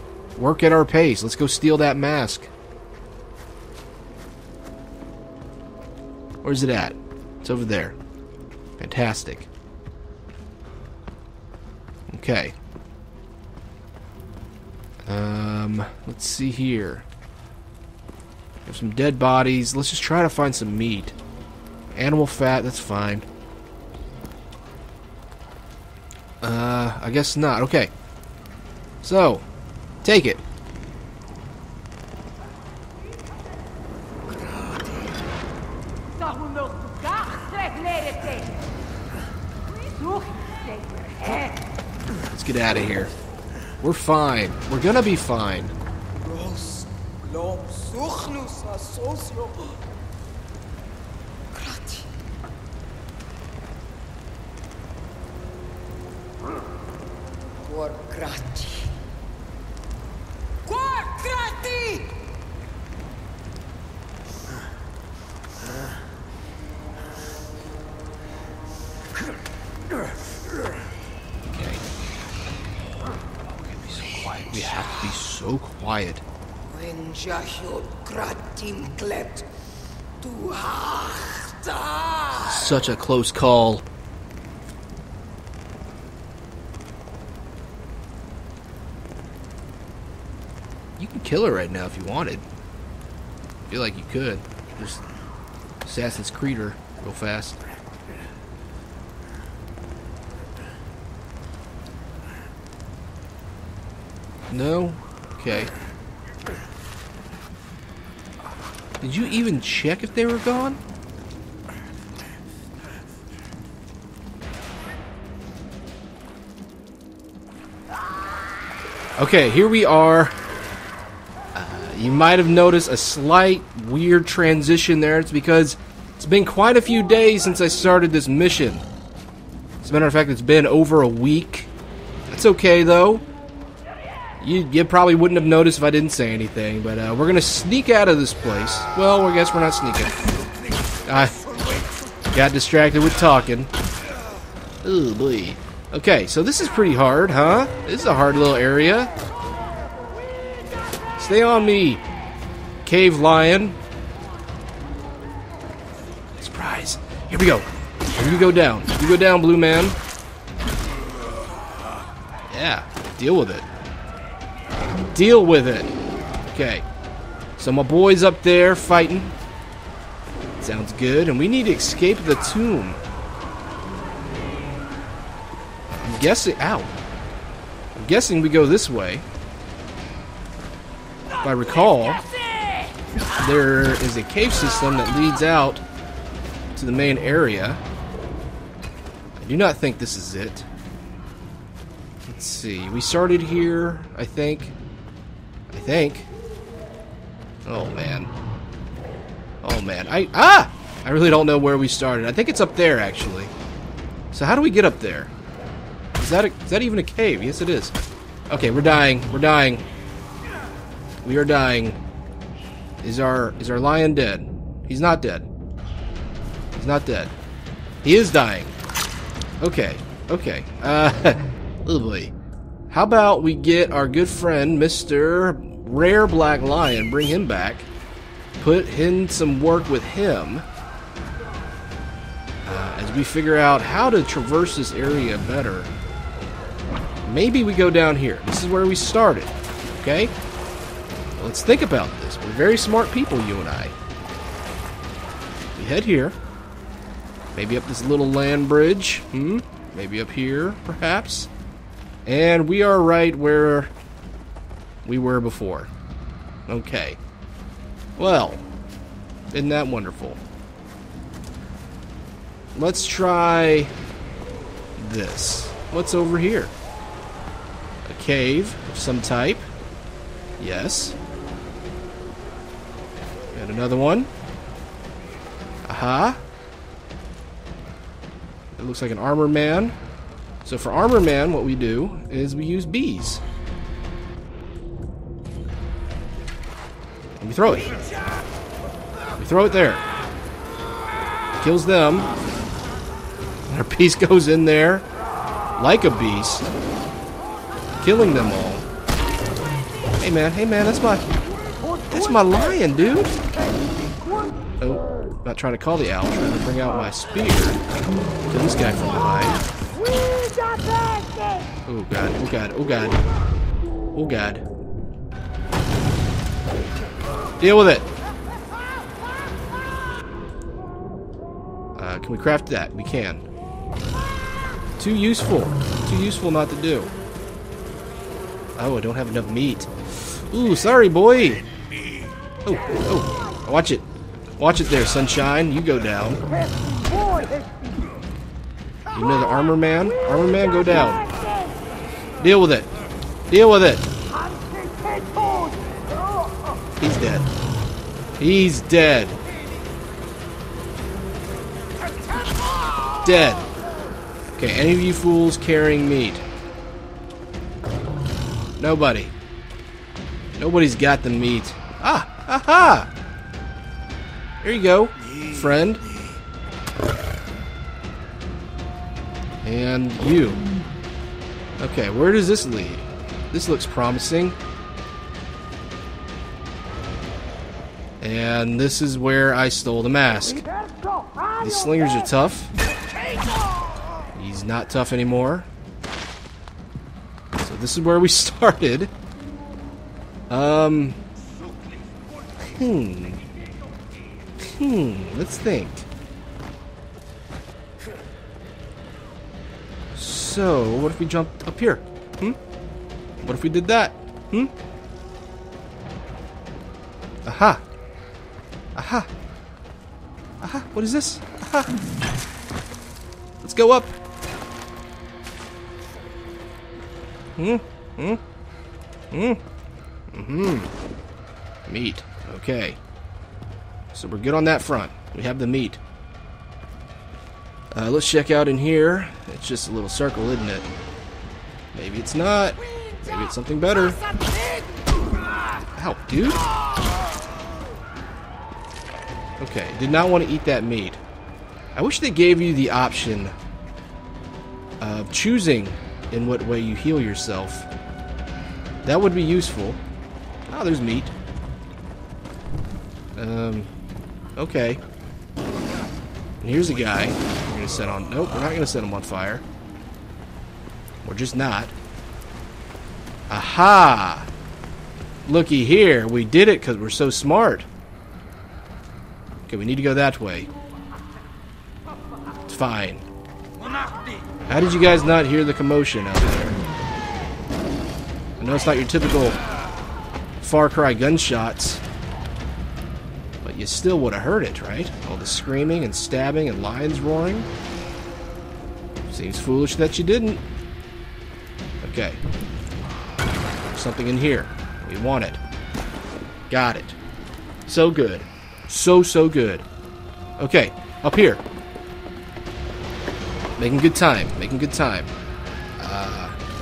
work at our pace. Let's go steal that mask. Where's it at? It's over there. Fantastic. Okay. Um, let's see here. We have some dead bodies. Let's just try to find some meat. Animal fat, that's fine. Uh, I guess not. Okay. So, take it. Let's get out of here. We're fine. We're gonna be fine. Los, lom, suchnus, asocio. Grati. Quor grati. Quor grati! Okay. Be so quiet. We have to be so quiet. When jahod gratim klept, tu hachta. Such a close call. You can kill her right now if you wanted. I feel like you could. Just Assassin's Creed her real fast. No? Okay. Did you even check if they were gone? Okay, here we are. Uh, you might have noticed a slight weird transition there. It's because it's been quite a few days since I started this mission. As a matter of fact, it's been over a week. That's okay, though. You, you probably wouldn't have noticed if I didn't say anything, but uh, we're gonna sneak out of this place. Well, I guess we're not sneaking. I got distracted with talking. Oh boy. Okay, so this is pretty hard, huh? This is a hard little area. Stay on me, cave lion. Surprise! Here we go. You go down. You go down, blue man. Yeah, deal with it. Deal with it. Okay. So my boy's up there fighting. Sounds good. And we need to escape the tomb. I'm guessing. Ow. I'm guessing we go this way. If I recall, there is a cave system that leads out to the main area. I do not think this is it. Let's see. We started here, I think. I think. Oh man. Oh man. I ah! I really don't know where we started. I think it's up there actually. So how do we get up there? Is that a, is that even a cave? Yes, it is. Okay, we're dying. We're dying. We are dying. Is our is our lion dead? He's not dead. He's not dead. He is dying. Okay. Okay. Uh oh boy. How about we get our good friend Mr. Rare Black Lion, bring him back, put in some work with him uh, as we figure out how to traverse this area better. Maybe we go down here. This is where we started. Okay? Let's think about this. We're very smart people, you and I. We head here. Maybe up this little land bridge. Hmm? Maybe up here, perhaps. And we are right where we were before. Okay. Well, isn't that wonderful? Let's try this. What's over here? A cave of some type. Yes. And another one. Aha. It looks like an armor man. So for armor man, what we do is we use bees. And we throw it. We throw it there. Kills them. And our beast goes in there like a beast, killing them all. Hey man, hey man, that's my that's my lion, dude. Oh, not trying to call the owl, trying to bring out my spear. Kill this guy from behind. Oh god, oh god, oh god. Oh god. Deal with it. Uh, can we craft that? We can. Too useful. Too useful not to do. Oh, I don't have enough meat. Ooh, sorry, boy. Oh, oh. Watch it. Watch it there, sunshine. You go down. You know the armor man? Armor man, go down. Deal with it. Deal with it. He's dead. He's dead. Dead. Okay, any of you fools carrying meat? Nobody. Nobody's got the meat. Ah! Aha! There you go, friend. And you. Okay, where does this lead? This looks promising. And this is where I stole the mask. These slingers are tough. He's not tough anymore. So this is where we started. Um. Hmm. Hmm. Let's think. So, what if we jumped up here? Hmm? What if we did that? Hmm? Aha! Aha! Aha! What is this? Aha! Let's go up! Hmm? Hmm? Hmm? hmm Meat. Okay. So we're good on that front. We have the meat. Uh, let's check out in here. It's just a little circle, isn't it? Maybe it's not. Maybe it's something better. Ow, dude. Okay, did not want to eat that meat. I wish they gave you the option of choosing in what way you heal yourself. That would be useful. Oh, there's meat. Um, okay. And here's a guy. Gonna set on. Nope, we're not gonna set them on fire. We're just not. Aha! Looky here, we did it because we're so smart. Okay, we need to go that way. It's fine. How did you guys not hear the commotion out there? I know it's not your typical Far Cry gunshots, but you still would have heard it, right? All the screaming and stabbing and lions roaring. Seems foolish that you didn't. Okay. Something in here. We want it. Got it. So good. So, so good. Okay, up here. Making good time. Making good time. Uh,